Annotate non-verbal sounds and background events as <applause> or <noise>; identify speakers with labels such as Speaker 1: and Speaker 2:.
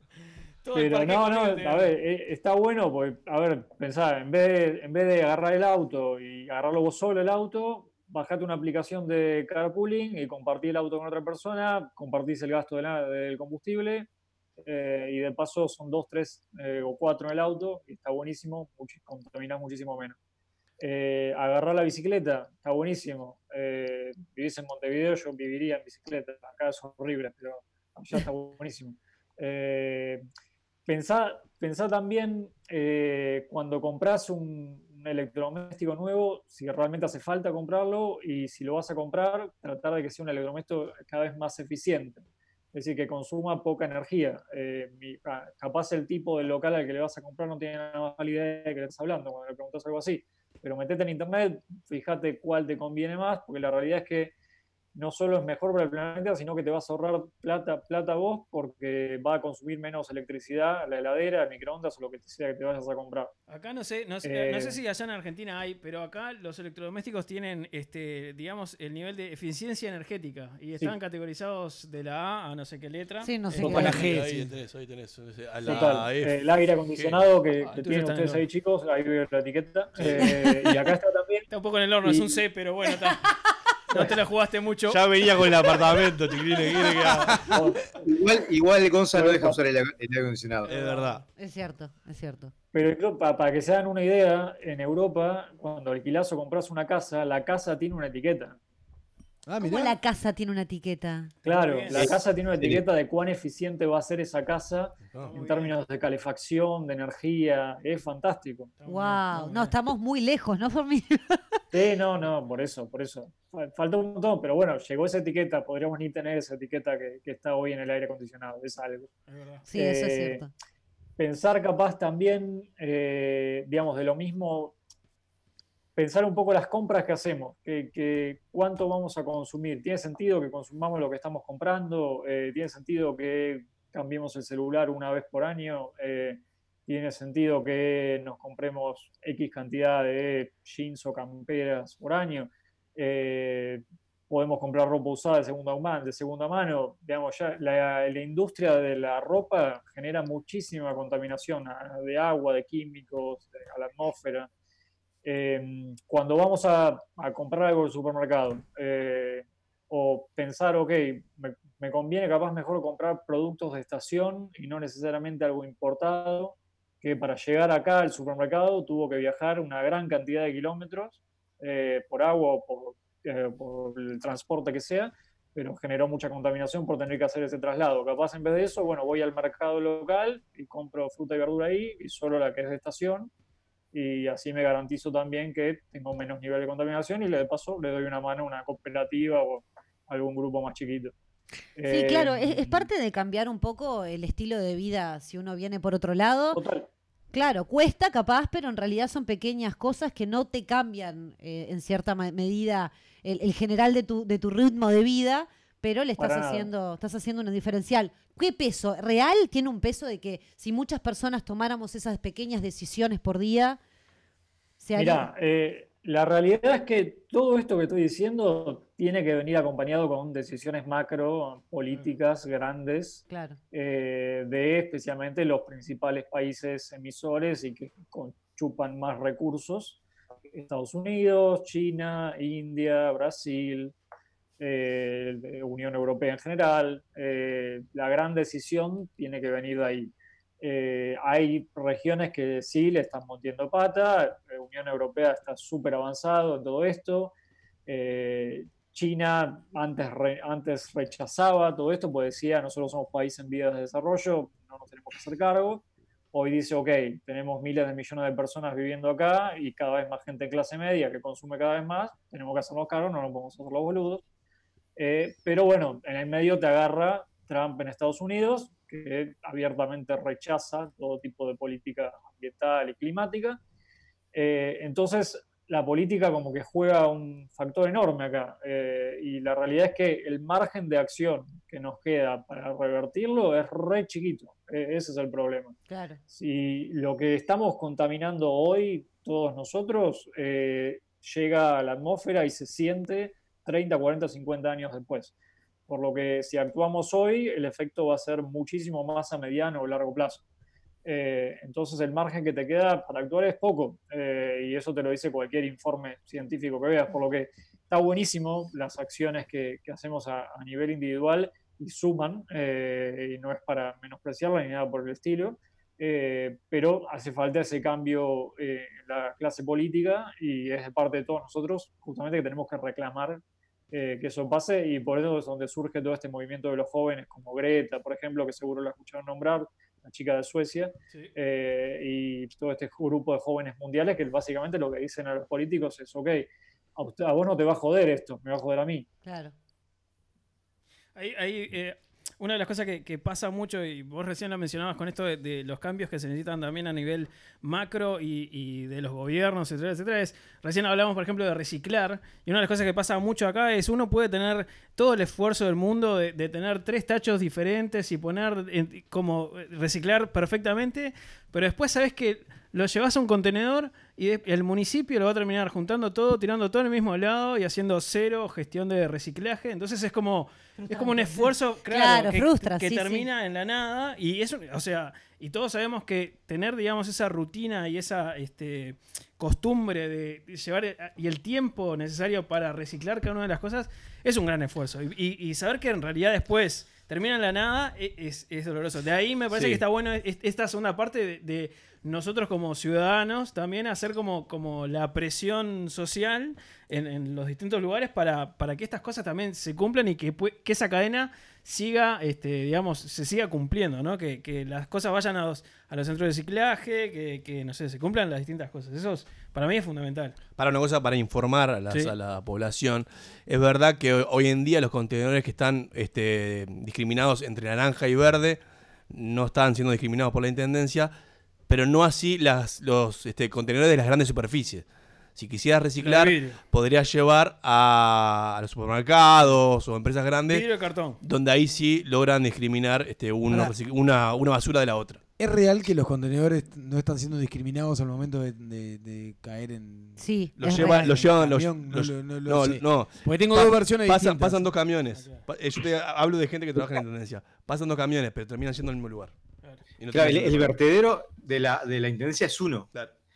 Speaker 1: Pero no, no, a ver, eh, está bueno porque, a ver, pensá, en vez, de, en vez de agarrar el auto y agarrarlo vos solo el auto, bajate una aplicación de carpooling y compartí el auto con otra persona, compartís el gasto de la- del combustible eh, y de paso son dos, tres eh, o cuatro en el auto y está buenísimo, muchi- contaminás muchísimo menos. Eh, agarrar la bicicleta, está buenísimo. Eh, vivís en Montevideo, yo viviría en bicicleta, acá es horrible, pero allá está buenísimo. Pensá, pensá también cuando compras un, un electrodoméstico nuevo, si realmente hace falta comprarlo y si lo vas a comprar, tratar de que sea un electrodoméstico cada vez más eficiente. Es decir, que consuma poca energía. Eh, ca- capaz el tipo del local al que le vas a comprar no tiene nada más idea de que le estás hablando cuando le preguntas algo así. Pero metete en internet, fíjate cuál te conviene más, porque la realidad es que no solo es mejor para el planeta, sino que te vas a ahorrar plata, plata vos porque va a consumir menos electricidad, la heladera, el microondas o lo que sea que te vayas a comprar.
Speaker 2: Acá no sé, no sé, no sé
Speaker 1: Eh,
Speaker 2: si allá en Argentina hay, pero acá los electrodomésticos tienen, este, digamos, el nivel de eficiencia energética y están categorizados de la A a no sé qué letra.
Speaker 3: Sí, no sé
Speaker 4: Eh,
Speaker 3: qué.
Speaker 5: La G,
Speaker 4: ahí
Speaker 5: sí.
Speaker 4: tenés, ahí tenés. A la
Speaker 1: Total,
Speaker 4: F.
Speaker 1: eh, el aire acondicionado que,
Speaker 2: Ah,
Speaker 1: que tienen ustedes ahí, chicos, ahí veo la etiqueta. eh, y acá está también.
Speaker 2: Está un poco en el horno, es un C, pero bueno, está. <laughs> No te la jugaste mucho.
Speaker 4: Ya venía con el apartamento, chiquilín, ¿qué quiere que haga?
Speaker 6: Igual, igual Gonza no deja usar el, aire- el aire acondicionado.
Speaker 4: Es verdad.
Speaker 3: Es cierto, es cierto.
Speaker 1: Pero para que se hagan una idea, en Europa, cuando alquilás o compras una casa, la casa tiene una etiqueta.
Speaker 5: Ah,
Speaker 3: ¿Cómo la casa tiene una etiqueta?
Speaker 1: Claro, la casa tiene una etiqueta de cuán eficiente va a ser esa casa en términos de calefacción, de energía. Es fantástico.
Speaker 3: Wow, no, estamos muy lejos, ¿no, Fermín? <laughs>
Speaker 1: Sí, no, no, por eso, por eso. Fa- Falta un montón, pero bueno, llegó esa etiqueta. Podríamos ni tener esa etiqueta que, que está hoy en el aire acondicionado. Es algo.
Speaker 2: Es verdad.
Speaker 3: Sí, eso es
Speaker 1: Eh,
Speaker 3: cierto.
Speaker 1: pensar capaz también, eh, digamos, de lo mismo, pensar un poco las compras que hacemos, que, cuánto vamos a consumir. ¿Tiene sentido que consumamos lo que estamos comprando? Eh, ¿Tiene sentido que cambiemos el celular una vez por año? Eh, ¿Tiene sentido que nos compremos X cantidad de jeans o camperas por año? Eh, podemos comprar ropa usada de segunda mano, de segunda mano. Digamos, ya la, industria de la ropa genera muchísima contaminación a- de agua, de químicos, a la atmósfera. Eh, cuando vamos a, a comprar algo en el supermercado eh, o pensar, ok, me, me conviene capaz mejor comprar productos de estación y no necesariamente algo importado, que para llegar acá al supermercado tuvo que viajar una gran cantidad de kilómetros eh, por agua o por, eh, por el transporte que sea, pero generó mucha contaminación por tener que hacer ese traslado. Capaz en vez de eso, bueno, voy al mercado local y compro fruta y verdura ahí y solo la que es de estación y así me garantizo también que tengo menos nivel de contaminación y le de paso le doy una mano a una cooperativa o algún grupo más chiquito.
Speaker 3: Sí, claro,
Speaker 1: Eh,
Speaker 3: es, es parte de cambiar un poco el estilo de vida si uno viene por otro lado.
Speaker 1: Total.
Speaker 3: Claro, cuesta capaz, pero en realidad son pequeñas cosas que no te cambian eh, en cierta medida el, el general de tu, de tu ritmo de vida, pero le estás haciendo, estás haciendo un diferencial. ¿Qué peso? ¿Real tiene un peso de que si muchas personas tomáramos esas pequeñas decisiones por día, se?
Speaker 1: Mira, eh, la realidad es que todo esto que estoy diciendo tiene que venir acompañado con decisiones macro, políticas grandes,
Speaker 3: Claro.
Speaker 1: eh, de especialmente los principales países emisores y que chupan más recursos. Estados Unidos, China, India, Brasil, eh, Unión Europea en general. eh, la gran decisión tiene que venir de ahí. Eh, hay regiones que sí le están montiendo pata, la Unión Europea está súper avanzado en todo esto. Eh, China antes, re- antes rechazaba todo esto, porque decía, nosotros somos país en vías de desarrollo, no nos tenemos que hacer cargo. Hoy dice, ok, tenemos miles de millones de personas viviendo acá y cada vez más gente en clase media que consume cada vez más, tenemos que hacernos cargo, no nos podemos hacer los boludos. Eh, pero bueno, en el medio te agarra Trump en Estados Unidos, que abiertamente rechaza todo tipo de política ambiental y climática. Eh, entonces, la política como que juega un factor enorme acá. eh, y la realidad es que el margen de acción que nos queda para revertirlo es re chiquito. Eh, ese es el problema.
Speaker 3: Claro.
Speaker 1: Si lo que estamos contaminando hoy, todos nosotros, eh, llega a la atmósfera y se siente 30, 40, 50 años después. Por lo que si actuamos hoy, el efecto va a ser muchísimo más a mediano o largo plazo. Eh, entonces el margen que te queda para actuar es poco, eh, y eso te lo dice cualquier informe científico que veas, por lo que está buenísimo las acciones que, que hacemos a, a nivel individual y suman, eh, y no es para menospreciarla ni nada por el estilo, eh, pero hace falta ese cambio eh, en la clase política y es de parte de todos nosotros justamente que tenemos que reclamar eh, que eso pase y por eso es donde surge todo este movimiento de los jóvenes como Greta, por ejemplo, que seguro la escucharon nombrar, la chica de Suecia, eh, y todo este grupo de jóvenes mundiales que básicamente lo que dicen a los políticos es, ok, a, usted- a vos no te va a joder esto, me va a joder a mí.
Speaker 3: Claro.
Speaker 2: Ahí, ahí, eh, una de las cosas que, pasa mucho, y vos recién lo mencionabas con esto de, los cambios que se necesitan también a nivel macro y, y de los gobiernos, etcétera, etcétera, es, recién hablamos, por ejemplo, de reciclar, y una de las cosas que pasa mucho acá es uno puede tener todo el esfuerzo del mundo de, de tener tres tachos diferentes y poner en- como eh, reciclar perfectamente, pero después sabes que lo llevas a un contenedor y el municipio lo va a terminar juntando todo, tirando todo en el mismo lado y haciendo cero gestión de reciclaje. Entonces es como, es como un esfuerzo claro,
Speaker 3: Claro,
Speaker 2: que,
Speaker 3: frustra,
Speaker 2: que
Speaker 3: sí, sí.
Speaker 2: termina en la nada. Y eso, o sea, y todos sabemos que tener, digamos, esa rutina y esa este, costumbre de llevar eh, y el tiempo necesario para reciclar cada una de las cosas es un gran esfuerzo. Y, y- y saber que en realidad después termina en la nada e- es, es doloroso. De ahí me parece
Speaker 4: Sí.
Speaker 2: que está bueno es- esta segunda parte de, de nosotros como ciudadanos también hacer como, como la presión social en, en los distintos lugares para, para que estas cosas también se cumplan y que, que esa cadena siga, este, digamos, se siga cumpliendo, ¿no? Que, que las cosas vayan a los, a los centros de reciclaje, que, que, no sé, se cumplan las distintas cosas. Eso es- para mí es fundamental.
Speaker 4: Para una cosa, para informar a, las-
Speaker 2: Sí.
Speaker 4: a la población. Es verdad que hoy- hoy en día los contenedores que están este, discriminados entre naranja y verde no están siendo discriminados por la intendencia, pero no así las, los este, contenedores de las grandes superficies. Si quisieras reciclar, podrías llevar a, a los supermercados o empresas grandes,
Speaker 2: Vidrio y cartón.
Speaker 4: donde ahí sí logran discriminar este, una, una basura de la otra.
Speaker 5: ¿Es real que los contenedores no están siendo discriminados al momento de, de- de caer en.
Speaker 3: Sí,
Speaker 4: Los llevan, los llevan, los,
Speaker 5: no
Speaker 4: los-
Speaker 5: no lo
Speaker 4: no,
Speaker 5: sé.
Speaker 4: no.
Speaker 5: Porque tengo
Speaker 4: Pa-
Speaker 5: dos versiones
Speaker 4: pasan,
Speaker 5: distintas.
Speaker 4: pasan dos camiones. Pa- eh, Yo te hablo de gente que trabaja en la intendencia. Pasan dos camiones, pero terminan yendo al mismo lugar. Y no
Speaker 6: Claro, el, el vertedero de la, de la intendencia es uno.